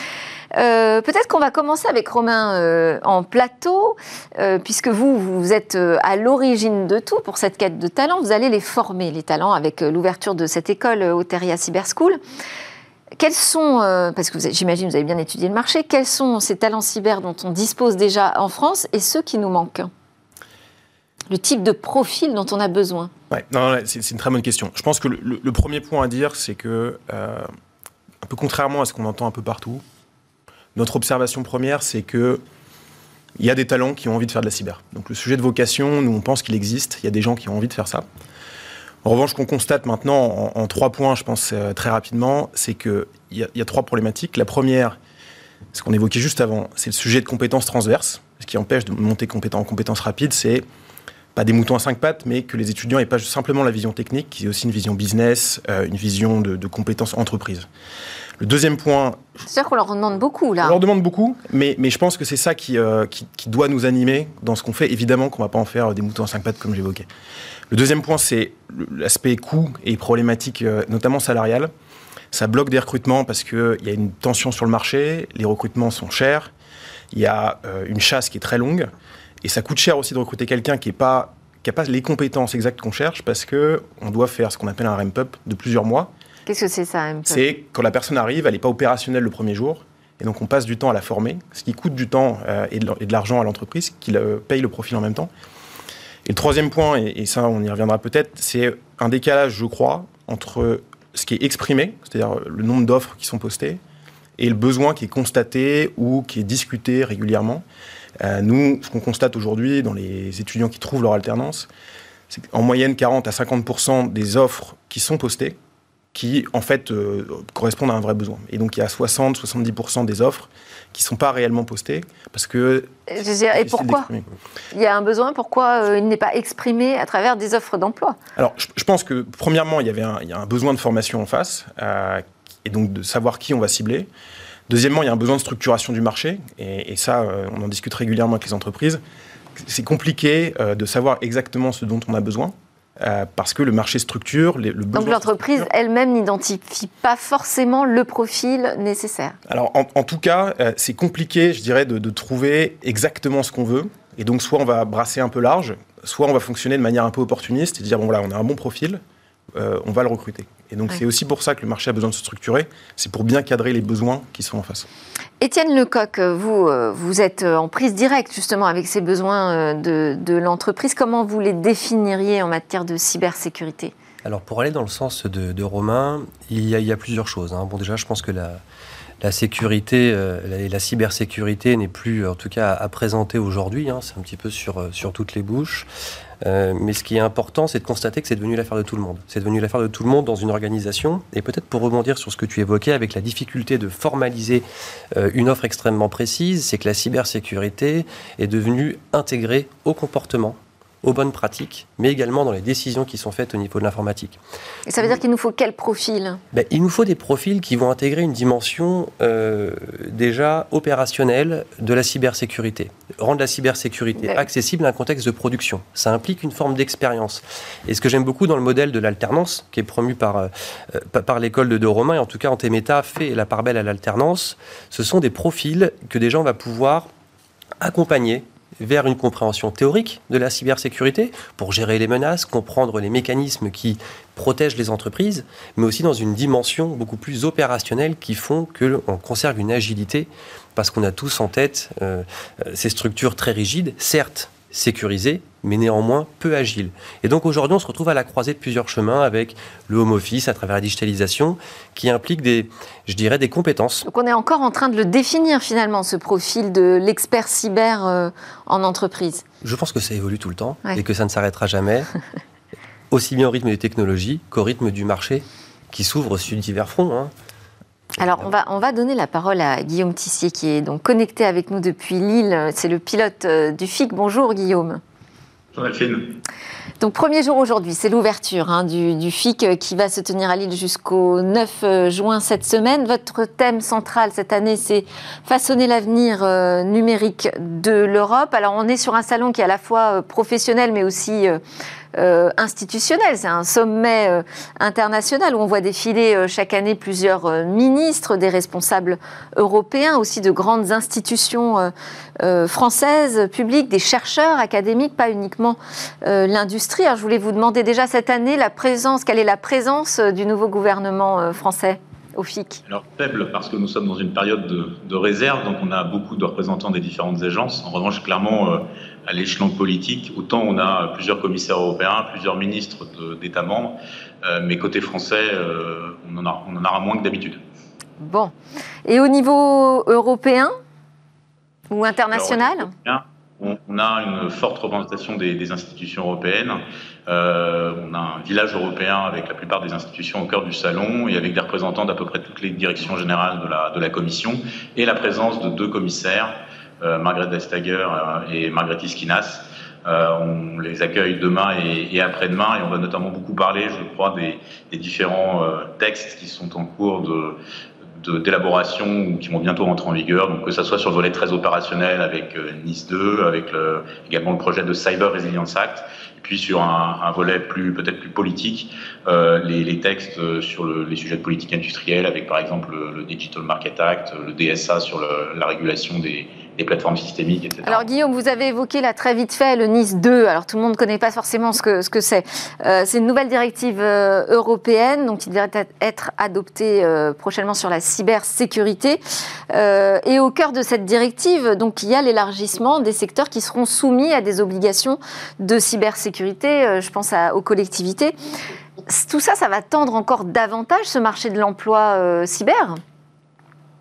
Euh, peut-être qu'on va commencer avec Romain euh, en plateau, euh, puisque vous, vous êtes à l'origine de tout pour cette quête de talent. Vous allez les former, les talents, avec l'ouverture de cette école Oteria Cyber School. Quels sont, parce que j'imagine vous avez bien étudié le marché, quels sont ces talents cyber dont on dispose déjà en France et ceux qui nous manquent? Le type de profil dont on a besoin ouais, c'est une très bonne question. Je pense que le premier point à dire, c'est que, un peu contrairement à ce qu'on entend un peu partout, notre observation première, c'est que il y a des talents qui ont envie de faire de la cyber. Donc le sujet de vocation, nous on pense qu'il existe, il y a des gens qui ont envie de faire ça. En revanche, qu'on constate maintenant en, trois points, je pense euh, très rapidement, c'est qu'il y, y, a trois problématiques. La première, ce qu'on évoquait juste avant, c'est le sujet de compétences transverses. Ce qui empêche de monter en compétences rapides, c'est pas des moutons à cinq pattes, mais que les étudiants n'aient pas simplement la vision technique, qu'ils aient aussi une vision business, euh, une vision de, de compétences entreprise. Le deuxième point. C'est sûr qu'on leur demande beaucoup, là. On leur demande beaucoup, mais, mais je pense que c'est ça qui, euh, qui, doit nous animer dans ce qu'on fait. Évidemment qu'on ne va pas en faire des moutons à cinq pattes, comme j'évoquais. Le deuxième point, c'est l'aspect coût et problématique, euh, notamment salariale. Ça bloque des recrutements parce qu'il y a une tension sur le marché, les recrutements sont chers, il y a euh, une chasse qui est très longue. Et ça coûte cher aussi de recruter quelqu'un qui n'a pas, pas les compétences exactes qu'on cherche parce qu'on doit faire ce qu'on appelle un ramp-up de plusieurs mois. Qu'est-ce que c'est ça, C'est quand la personne arrive, elle n'est pas opérationnelle le premier jour. Et donc on passe du temps à la former, ce qui coûte du temps euh, et de l'argent à l'entreprise, qui paye le profil en même temps. Et le troisième point, et, ça on y reviendra peut-être, c'est un décalage, je crois, entre ce qui est exprimé, c'est-à-dire le nombre d'offres qui sont postées, et le besoin qui est constaté ou qui est discuté régulièrement. Euh, nous, ce qu'on constate aujourd'hui dans les étudiants qui trouvent leur alternance, c'est qu'en moyenne 40 à 50 des offres qui sont postées qui en fait euh, correspondent à un vrai besoin. Et donc il y a 60-70% des offres qui ne sont pas réellement postées parce que... Et pourquoi Il y a un besoin, pourquoi euh, il n'est pas exprimé à travers des offres d'emploi? Alors je, pense que premièrement, il y, avait un, il y a un besoin de formation en face euh, et donc de savoir qui on va cibler. Deuxièmement, il y a un besoin de structuration du marché et, et ça, on en discute régulièrement avec les entreprises. C'est compliqué de savoir exactement ce dont on a besoin. Euh, parce que le marché structure. le Donc l'entreprise elle-même n'identifie pas forcément le profil nécessaire. Alors en, tout cas, euh, c'est compliqué, je dirais, de, trouver exactement ce qu'on veut. Et donc soit on va brasser un peu large, soit on va fonctionner de manière un peu opportuniste et dire bon voilà, on a un bon profil, euh, on va le recruter. Et donc c'est aussi pour ça que le marché a besoin de se structurer, c'est pour bien cadrer les besoins qui sont en face. Étienne Lecoq, vous, euh, êtes en prise directe justement avec ces besoins euh, de, l'entreprise. Comment vous les définiriez en matière de cybersécurité? Alors pour aller dans le sens de, Romain, il y, a, plusieurs choses. Hein. Bon déjà, je pense que la, sécurité et la cybersécurité n'est plus, en tout cas, à présenter aujourd'hui. Hein. C'est un petit peu sur toutes les bouches. Euh, mais ce qui est important, c'est de constater que c'est devenu l'affaire de tout le monde. C'est devenu l'affaire de tout le monde dans une organisation. Et peut-être pour rebondir sur ce que tu évoquais avec la difficulté de formaliser euh, une offre extrêmement précise, c'est que la cybersécurité est devenue intégrée au comportement aux bonnes pratiques, mais également dans les décisions qui sont faites au niveau de l'informatique. Et ça veut dire qu'il nous faut quel profil? Ben, Il nous faut des profils qui vont intégrer une dimension euh, déjà opérationnelle de la cybersécurité. Rendre la cybersécurité ben accessible à un contexte de production. Ça implique une forme d'expérience. Et ce que j'aime beaucoup dans le modèle de l'alternance, qui est promu par, euh, par l'école de De Romain, et en tout cas Antemeta fait la part belle à l'alternance, ce sont des profils que des gens vont pouvoir accompagner vers une compréhension théorique de la cybersécurité pour gérer les menaces, comprendre les mécanismes qui protègent les entreprises, mais aussi dans une dimension beaucoup plus opérationnelle qui font qu'on conserve une agilité parce qu'on a tous en tête euh, euh, ces structures très rigides, certes sécurisé, mais néanmoins peu agile. Et donc aujourd'hui, on se retrouve à la croisée de plusieurs chemins avec le home office à travers la digitalisation, qui implique des, je dirais, des compétences. Donc on est encore en train de le définir finalement, ce profil de l'expert cyber euh, en entreprise. Je pense que ça évolue tout le temps et que ça ne s'arrêtera jamais, aussi bien au rythme des technologies qu'au rythme du marché qui s'ouvre sur divers fronts. Hein. Alors, on va, on va donner la parole à Guillaume Tissier, qui est donc connecté avec nous depuis Lille. C'est le pilote euh, du FIC. Bonjour, Guillaume. Bonjour, Delphine. Donc, premier jour aujourd'hui, c'est l'ouverture hein, du, FIC euh, qui va se tenir à Lille jusqu'au 9 euh, juin cette semaine. Votre thème central cette année, c'est façonner l'avenir numérique de l'Europe. Alors, on est sur un salon qui est à la fois professionnel, mais aussi euh, institutionnel. C'est un sommet euh, international où on voit défiler euh, chaque année plusieurs ministres, des responsables européens, aussi de grandes institutions françaises, publiques, des chercheurs académiques, pas uniquement l'industrie. je voulais vous demander déjà cette année la présence, quelle est la présence du nouveau gouvernement français au FIC Alors faible parce que nous sommes dans une période de, de, réserve, donc on a beaucoup de représentants des différentes agences. En revanche, clairement, à l'échelon politique, autant on a plusieurs commissaires européens, plusieurs ministres d'États membres, euh, mais côté français, euh, on, en a, on en aura moins que d'habitude. Bon. Et au niveau européen ou international on, a une forte représentation des, institutions européennes. Euh, on a un village européen avec la plupart des institutions au cœur du salon et avec des représentants d'à peu près toutes les directions générales de la, de la Commission et la présence de deux commissaires Margaret Vestager euh, et Margaret Iskinas. Euh, on les accueille demain et, après-demain et on va notamment beaucoup parler, je crois, des, différents textes qui sont en cours de, d'élaboration ou qui vont bientôt rentrer en vigueur. Donc que ce soit sur le volet très opérationnel avec Nice 2, avec le, également le projet de Cyber Resilience Act, et puis sur un, volet peut-être plus politique, les, textes sur les sujets de politique industrielle, avec par exemple le, Digital Market Act, le DSA sur la régulation des, des plateformes systémiques, etc. Alors Guillaume, vous avez évoqué là très vite fait le Nice 2. Alors tout le monde ne connaît pas forcément ce que ce c'est. Euh, c'est une nouvelle directive euh, européenne, donc qui devrait être adoptée euh, prochainement sur la cybersécurité. et au cœur de cette directive, donc il y a l'élargissement des secteurs qui seront soumis à des obligations de cybersécurité. je pense aux collectivités. Tout ça, ça va tendre encore davantage ce marché de l'emploi cyber?